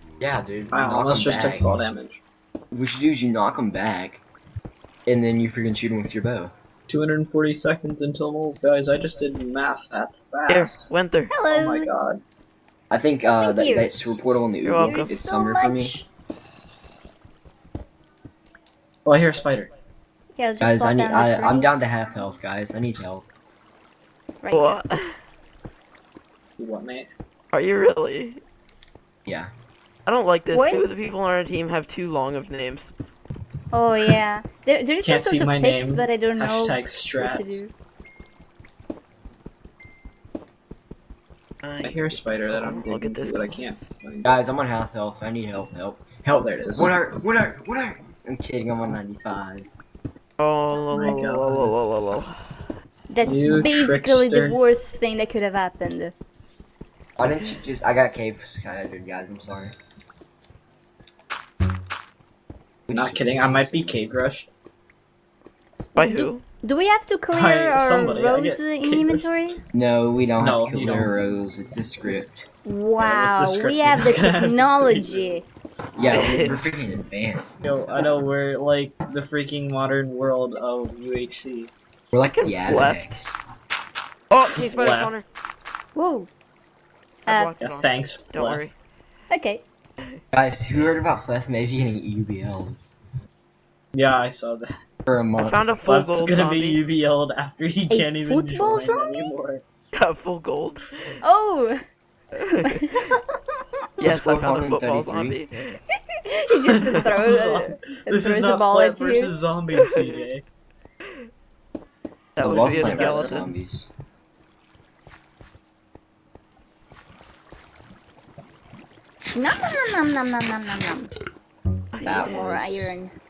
Yeah, dude. I knock almost 'em just back. took fall damage. What you do is you knock them back, and then you freaking shoot them with your bow. 240 seconds until moles, guys. I just did math that Here, fast. went there. Hello. Oh my god. I think uh, Thank that, you. that sewer portal on the You're Uber welcome. There's is so summer for me. Much. Oh, I hear a spider. Yeah, just Guys, I need. down the I, I'm down to half health, guys. I need help. Right. What? You what, mate? Are you really? Yeah. I don't like this. What? Two of the people on our team have too long of names. Oh yeah. There, there is some Can't sort of my fix, name. but I don't know what to do. I hear a spider that I'm Look digging at this but I can't. Guys, I'm on half health. I need help. Help. Oh, there it is. What are? What are? What are? I'm kidding. I'm on 95. Oh, my lo. That's You basically the worst thing that could have happened. Why didn't you just? I got cave skydived, guys. I'm sorry. Not kidding. I might be cave rushed. By who? Do we have to clear Hi, our somebody, I rows get uh, in inventory? No, we don't No, have to clear kill don't. arrows. It's a script. Wow, script, we have the gonna have to technology. Yeah, we're, we're freaking advanced. Yo, I know we're like the freaking modern world of UHC. We're like the Fucking left. Aztecs. Oh, case spider Left. spawner. Whoa. Uh, Yeah, thanks. Don't Flef. worry. Okay. Guys, who heard about Flef maybe getting UBL? Yeah, I saw that. for a I month. I found a full Buck's gold gonna zombie. be UBL'd after he A can't even football join zombie? anymore. Yeah, full gold. Oh! yes, I found a football zombie. he just throws, uh, this throws is a not ball at you. versus Zombies, CJ. That I was love via playing versus skeletons. zombies. Nom nom nom nom nom nom nom nom. That More iron.